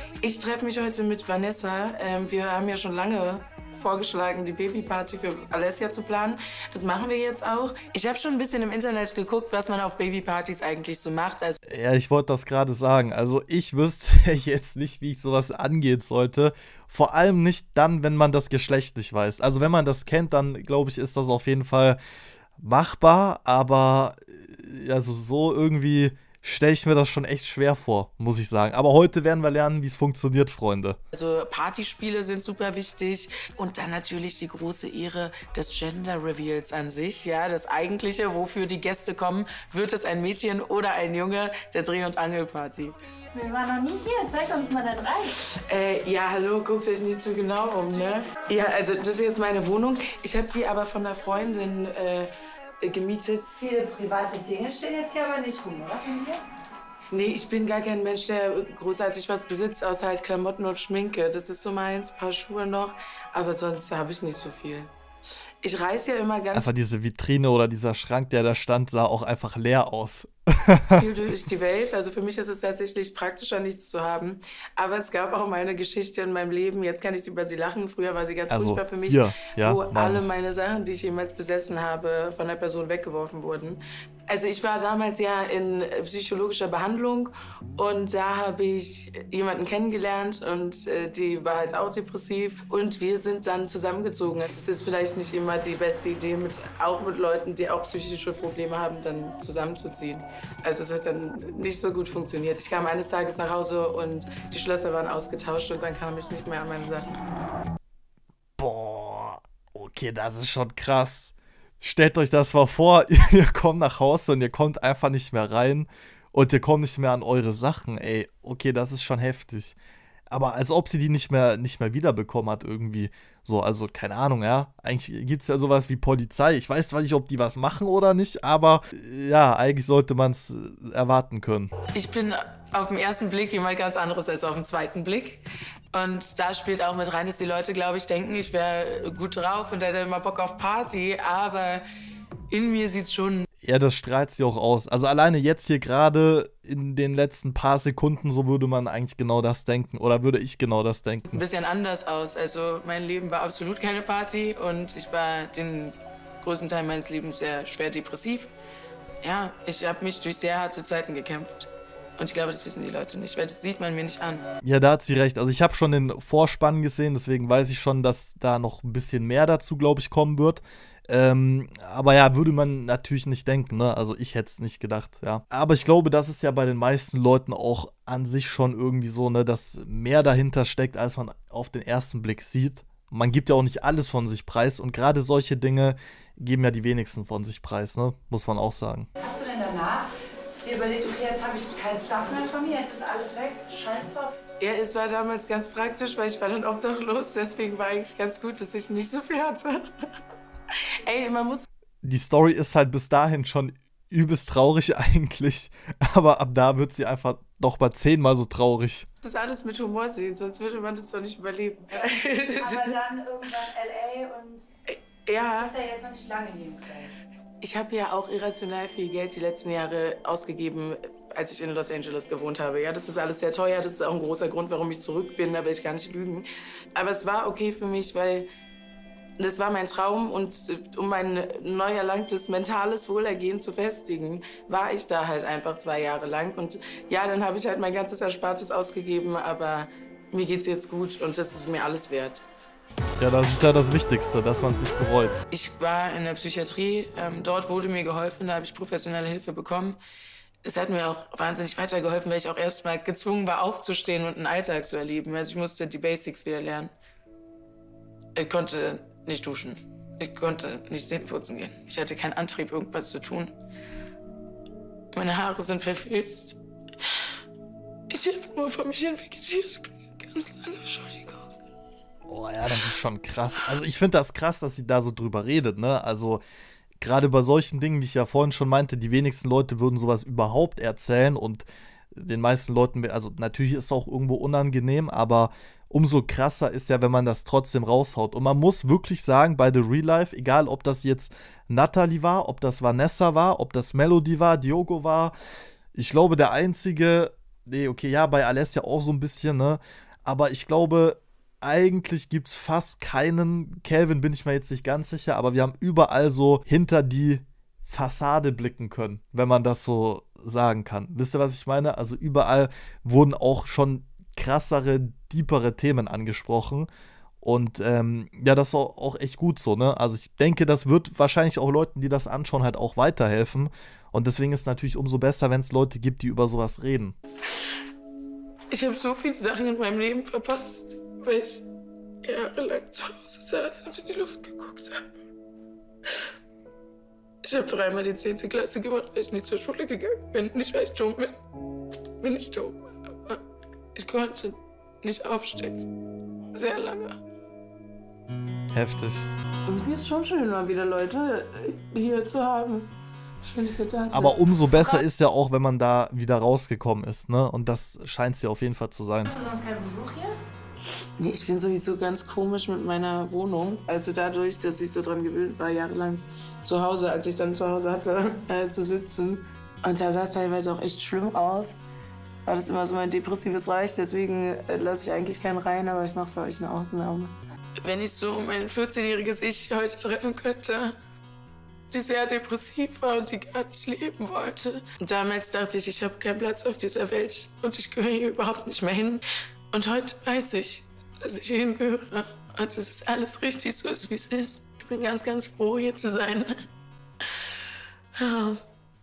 Ich treffe mich heute mit Vanessa. Ähm, wir haben ja schon lange vorgeschlagen, die Babyparty für Alessia zu planen. Das machen wir jetzt auch. Ich habe schon ein bisschen im Internet geguckt, was man auf Babypartys eigentlich so macht. Also Ja, ich wollte das gerade sagen. Also ich wüsste jetzt nicht, wie ich sowas angehen sollte. Vor allem nicht dann, wenn man das Geschlecht nicht weiß. Also wenn man das kennt, dann glaube ich, ist das auf jeden Fall machbar. Aber äh, also so irgendwie stelle ich mir das schon echt schwer vor, muss ich sagen. Aber heute werden wir lernen, wie es funktioniert, Freunde. Also Partyspiele sind super wichtig und dann natürlich die große Ehre des Gender Reveals an sich. Ja, das eigentliche, wofür die Gäste kommen, wird es ein Mädchen oder ein Junge der Dreh- und Angelparty. Wir waren noch nie hier. Zeig uns mal dein Reich. Äh, ja, hallo, guckt euch nicht so genau um, ne? Ja, also das ist jetzt meine Wohnung. Ich habe die aber von einer Freundin äh, gemietet. Viele private Dinge stehen jetzt hier aber nicht rum, oder? Nee, ich bin gar kein Mensch, der großartig was besitzt, außer halt Klamotten und Schminke. Das ist so meins, ein paar Schuhe noch, aber sonst habe ich nicht so viel. Ich reise ja immer ganz Einfach diese Vitrine oder dieser Schrank, der da stand, sah auch einfach leer aus. viel durch die Welt. Also für mich ist es tatsächlich praktischer, nichts zu haben. Aber es gab auch mal eine Geschichte in meinem Leben. Jetzt kann ich über sie lachen. Früher war sie ganz Also furchtbar für mich, hier, ja, wo alle meine Sachen, die ich jemals besessen habe, von der Person weggeworfen wurden. Also ich war damals ja in psychologischer Behandlung und da habe ich jemanden kennengelernt und äh, die war halt auch depressiv und wir sind dann zusammengezogen. Es ist vielleicht nicht immer die beste Idee, mit, auch mit Leuten, die auch psychische Probleme haben, dann zusammenzuziehen. Also es hat dann nicht so gut funktioniert. Ich kam eines Tages nach Hause und die Schlösser waren ausgetauscht und dann kam ich nicht mehr an meine Sachen. Boah, okay, das ist schon krass. Stellt euch das mal vor, ihr kommt nach Hause und ihr kommt einfach nicht mehr rein und ihr kommt nicht mehr an eure Sachen, ey. Okay, das ist schon heftig. Aber als ob sie die nicht mehr, nicht mehr wiederbekommen hat, irgendwie. So, also keine Ahnung, ja. Eigentlich gibt es ja sowas wie Polizei. Ich weiß zwar nicht, ob die was machen oder nicht, aber äh, ja, eigentlich sollte man es erwarten können. Ich bin auf den ersten Blick jemand ganz anderes als auf den zweiten Blick. Und da spielt auch mit rein, dass die Leute, glaube ich, denken, ich wäre gut drauf und hätte immer Bock auf Party. Aber in mir sieht es schon Ja, das strahlt sie auch aus. Also alleine jetzt hier gerade in den letzten paar Sekunden, so würde man eigentlich genau das denken. Oder würde ich genau das ein denken. bisschen anders aus. Also mein Leben war absolut keine Party und ich war den größten Teil meines Lebens sehr schwer depressiv. Ja, ich habe mich durch sehr harte Zeiten gekämpft. Und ich glaube, das wissen die Leute nicht, weil das sieht man mir nicht an. Ja, da hat sie recht. Also ich habe schon den Vorspann gesehen, deswegen weiß ich schon, dass da noch ein bisschen mehr dazu, glaube ich, kommen wird. Ähm, aber ja, würde man natürlich nicht denken, ne? Also ich hätte es nicht gedacht, ja. Aber ich glaube, das ist ja bei den meisten Leuten auch an sich schon irgendwie so, ne, dass mehr dahinter steckt, als man auf den ersten Blick sieht. Man gibt ja auch nicht alles von sich preis und gerade solche Dinge geben ja die wenigsten von sich preis, ne? Muss man auch sagen. Hast du denn danach dir überlegt, okay, jetzt habe ich keinen Stuff mehr von mir, jetzt ist alles weg, scheiß drauf. Ja, es war damals ganz praktisch, weil ich war dann obdachlos. Deswegen war eigentlich ganz gut, dass ich nicht so viel hatte. Ey, man muss die Story ist halt bis dahin schon übelst traurig eigentlich, aber ab da wird sie einfach doch mal zehnmal so traurig. das alles mit Humor sehen, sonst würde man das doch nicht überleben. Aber dann irgendwann L.A. und ja, ist ja jetzt noch nicht lange hier im Köln. ich habe ja auch irrational viel Geld die letzten Jahre ausgegeben, als ich in Los Angeles gewohnt habe. Ja, das ist alles sehr teuer. Das ist auch ein großer Grund, warum ich zurück bin. Da will ich gar nicht lügen. Aber es war okay für mich, weil das war mein Traum und um mein neu erlangtes mentales Wohlergehen zu festigen, war ich da halt einfach zwei Jahre lang. Und ja, dann habe ich halt mein ganzes Erspartes ausgegeben, aber mir geht's jetzt gut und das ist mir alles wert. Ja, das ist ja das Wichtigste, dass man es nicht bereut. Ich war in der Psychiatrie, ähm, dort wurde mir geholfen, da habe ich professionelle Hilfe bekommen. Es hat mir auch wahnsinnig weitergeholfen, weil ich auch erst mal gezwungen war, aufzustehen und einen Alltag zu erleben. Also ich musste die Basics wieder lernen. Ich konnte nicht duschen. Ich konnte nicht Zähne putzen gehen. Ich hatte keinen Antrieb, irgendwas zu tun. Meine Haare sind verfilzt. Ich habe nur vor mich hin vegetiert. Ganz lange, Entschuldigung. Oh ja, das ist schon krass. Also ich finde das krass, dass sie da so drüber redet, ne? Also gerade bei solchen Dingen, wie ich ja vorhin schon meinte, die wenigsten Leute würden sowas überhaupt erzählen und den meisten Leuten, also natürlich ist es auch irgendwo unangenehm, aber umso krasser ist ja, wenn man das trotzdem raushaut. Und man muss wirklich sagen, bei The Real Life, egal ob das jetzt Natalie war, ob das Vanessa war, ob das Melody war, Diogo war, ich glaube, der einzige, nee, okay, ja, bei Alessia auch so ein bisschen, ne? Aber ich glaube, eigentlich gibt es fast keinen, Calvin bin ich mir jetzt nicht ganz sicher, aber wir haben überall so hinter die Fassade blicken können, wenn man das so sagen kann. Wisst ihr, was ich meine? Also überall wurden auch schon krassere, deepere Themen angesprochen. Und ähm, ja, das ist auch echt gut so, ne? Also ich denke, das wird wahrscheinlich auch Leuten, die das anschauen, halt auch weiterhelfen. Und deswegen ist es natürlich umso besser, wenn es Leute gibt, die über sowas reden. Ich habe so viele Sachen in meinem Leben verpasst, weil ich jahrelang zu Hause saß und in die Luft geguckt habe. Ich habe dreimal die 10. Klasse gemacht, weil ich nicht zur Schule gegangen bin. Nicht, weil ich dumm bin. Bin ich dumm. Ich konnte nicht aufstehen. Sehr lange. Heftig. Irgendwie ist es schon schön, mal wieder Leute hier zu haben. Schön, dass ihr da seid. Aber umso besser ist ja auch, wenn man da wieder rausgekommen ist, ne? Und das scheint es ja auf jeden Fall zu sein. Hast du sonst keinen Besuch hier? Nee, ich bin sowieso ganz komisch mit meiner Wohnung. Also dadurch, dass ich so dran gewöhnt war, jahrelang zu Hause, als ich dann zu Hause hatte, äh, zu sitzen. Und da sah es teilweise auch echt schlimm aus. War das immer so mein depressives Reich, deswegen äh, lasse ich eigentlich keinen rein, aber ich mache für euch eine Ausnahme. Wenn ich so mein 14-jähriges Ich heute treffen könnte, die sehr depressiv war und die gar nicht leben wollte. Damals dachte ich, ich habe keinen Platz auf dieser Welt und ich gehöre hier überhaupt nicht mehr hin. Und heute weiß ich, dass ich hierhin gehöre und dass es alles richtig so ist, wie es ist. Ich bin ganz, ganz froh, hier zu sein.